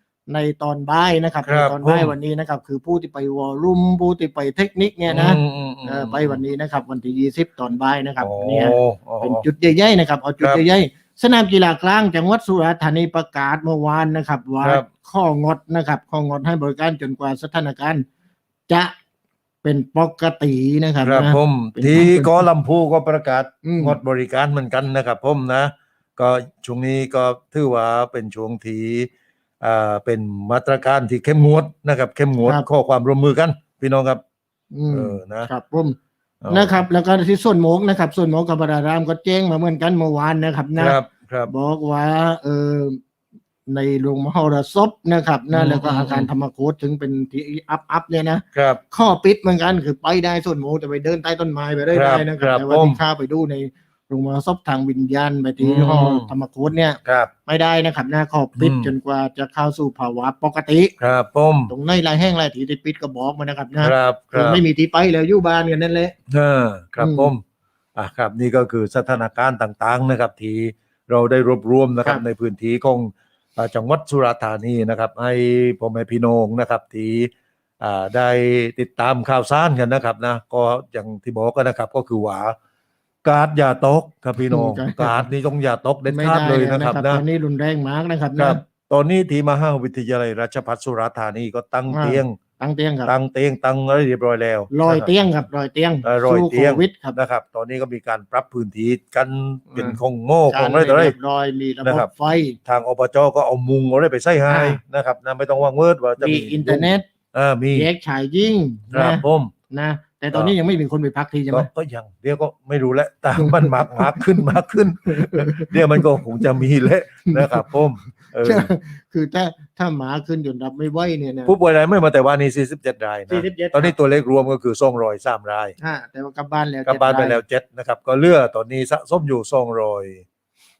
ในตอนบ่ายนะครับคในรับตอนบ่ายผม วันนี้นะครับ คือผู้ที่ไปวอลลุ่มผู้ที่ไปเทคนิคเนี่ยนะอืมอืมอืมเออไปวันนี้นะครับ วันที่ยี่สิบตอนบ่ายนะครับโอ้เนี่ยอ๋อเป็นจุดใหญ่ๆนะครับ เอาจุดครับใหญ่ๆสนามกีฬากลางจังหวัดสุราษฎร์ธานีประกาศเมื่อวานนะครับว่าครับ ข้องดนะครับ ข้องดให้บริการจนกว่าสถานการณ์จะเป็นปกตินะครับครับนะ ผมเป็นที่เป็นกอลำพูก็ประกาศอืม งดบริการเหมือนกันนะครับผมนะ ก็ช่วงนี้ก็ถือว่าเป็นช่วงที่อ่าเป็นมาตรการที่เข้มงวดนะครับ เข้มงวดครับข้อความร่วมมือกัน พี่น้องครับ อืมเออนะ ครับผมเอานะครับแล้วก็ที่ส่วนหมกนะครับ ส่วนหมกกับบารารามก็แจ้งมาเหมือนกันเมื่อวานนะครับนะครับครับ บอกว่าเออ ในโรงมหรสพนะครับนะอืมแล้วก็อืมอาคารอืมธรรมโคตถึงเป็นที่อัพอัพเนี่ยนะครับ ข้อปิดเหมือนกันคือไปได้ส่วนหมูแต่ไปเดินใต้ต้นไม้ไปได้ครับได้นะคครัรับบแต่ว่าผมที่ข้าไปดูในโรงมหรสพทางวิญญาณไปที่อืม ห้องธรรมโคตเนี่ยครับ ไม่ได้นะครับหน้าข้อปิดอืม จนกว่าจะเข้าสู่ภาวะปกติ ครับผมตรงในรายแห้งรายถีที่ปิดก็บอกมานะครับนะ ครับครับไม่มีที่ไปแล้วอยู่บ้านกันนั่นแหละ เออครับอืมผมอะครับนี่ก็คือสถานการณ์ต่างๆนะครับที่เราได้รวบรวมนะครับ ครับในพื้นที่ของอ่า จังหวัดสุราษฎร์ธานีนะครับ ให้พ่อแม่พี่น้องนะครับที่อ่าได้ติดตามข่าวสารกันนะครับนะก็อย่างที่บอกกันนะครับ ก็คือว่าการ์ดอย่าตกครับพี่น้องอืมการ์ดนี่ต้องอย่าตกเด็ดไม่ขาดได้เลยแล้วนะครับตนะอนนี้รุนแรงมากนะครับคนะรับตอนนี้ที่มหาวิทยาลัยราชภัฏสุราษฎร์ธานีก็ตั้งอ่าเตียง ตั้งเตียงครับตั้งเตียงตั้งอะไรเรียบร้อยแล้วลอยนะครับเตียงครับลอยเตียงเอ่อลอยสู้เตียงโควิดครับนะครับ ตอนนี้ก็มีการปรับพื้นที่กันเป็นอืมคงโม่คการงอะไรต่ออะไรเรียบร้อยมีระนะบครับบไฟ ทางอบจก็เอามุงอะไรไปใส่ให้อ่านะครับนะไม่ต้องวางเวิร์ดว่าจะมีมีอินเทอร์เน็ตอ่ามีแยกฉายยิ่งครับนะผมนะ แต่ตอนนี้ยังไม่มีคนไปพักทีใช่ไหก็มก็ยังเดี๋ยวก็ไม่รู้แล้วแต่มันมากมากขึ้นมากขึ้นเดี๋ยวมันก็คงจะมีแหละนะครับผมเออคือถ้าถ้าหมาขึ้นจนรับไม่ไหวเนี่ยนะผู้ป่วยรายไม่มาแต่ว่านี่47รายนะ47ตอนนี้ตัวเลขรวมก็คือ203รายอ่าแต่ว่ากลับบ้านแล้วกลับบ้านไปเจ็ดรยแล้วเจ็ดนะครับ ก็เหลือตอนนี้สะสมอยู่สองรอย